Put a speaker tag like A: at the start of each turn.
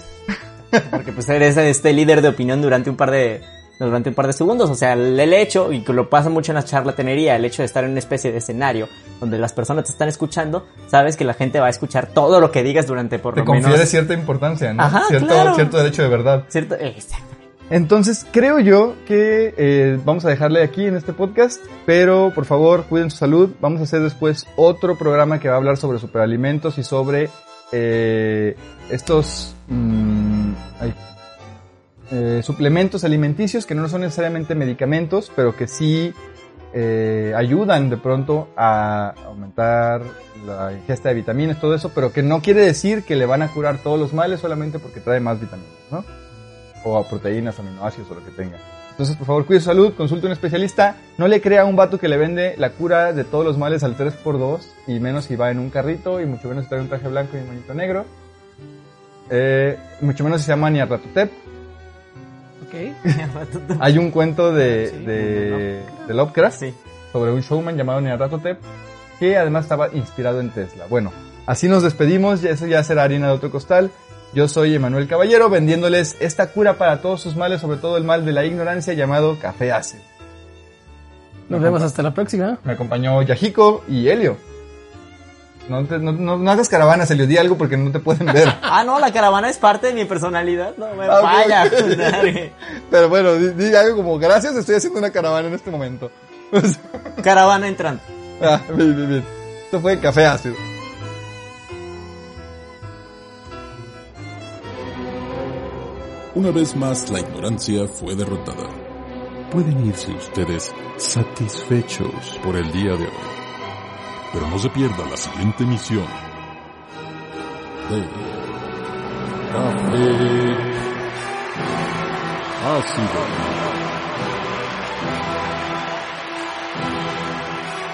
A: Porque pues eres este líder de opinión durante un par de durante un par de segundos, o sea, el el hecho y que lo pasa mucho en la charlatanería, el hecho de estar en una especie de escenario donde las personas te están escuchando, sabes que la gente va a escuchar todo lo que digas durante por
B: Te
A: lo
B: confiere
A: menos
B: cierta importancia, ¿no?
A: Ajá,
B: cierto,
A: claro.
B: cierto derecho de verdad.
A: cierto exacto.
B: Entonces, creo yo que eh, vamos a dejarle aquí en este podcast, pero por favor, cuiden su salud. Vamos a hacer después otro programa que va a hablar sobre superalimentos y sobre eh, estos mm, ay, eh, suplementos alimenticios que no son necesariamente medicamentos, pero que sí eh, ayudan de pronto a aumentar la ingesta de vitaminas, todo eso, pero que no quiere decir que le van a curar todos los males solamente porque trae más vitaminas, ¿no? o a proteínas, aminoácidos o lo que tenga. Entonces, por favor, cuide su salud, consulte a un especialista, no le crea a un vato que le vende la cura de todos los males al 3x2 y menos si va en un carrito y mucho menos si trae un traje blanco y un monito negro. Eh, mucho menos si se llama Niarratotep.
C: Ok.
B: Hay un cuento de,
C: Sí,
B: de, de Lovecraft
A: Sí.
B: sobre un showman llamado Niarratotep que además estaba inspirado en Tesla. Bueno, así nos despedimos, ya- eso ya será harina de otro costal. Yo soy Emanuel Caballero vendiéndoles esta cura para todos sus males, sobre todo el mal de la ignorancia llamado café ácido.
C: Nos vemos hasta la próxima.
B: Me acompañó Yajico y Helio. No, te- no- no- no hagas caravanas, Helio, di algo porque no te pueden ver.
A: Ah, no, la caravana es parte de mi personalidad, no me
B: Ah, ok,
A: vaya.
B: ok.
A: dale.
B: Pero bueno, di, di algo como gracias, estoy haciendo una caravana en este momento.
A: Caravana entrante.
B: Ah, bien, bien, bien. Esto fue café ácido.
D: Una vez más, la ignorancia fue derrotada. Pueden irse ustedes satisfechos por el día de hoy. Pero no se pierda la siguiente misión. De Café Ácido.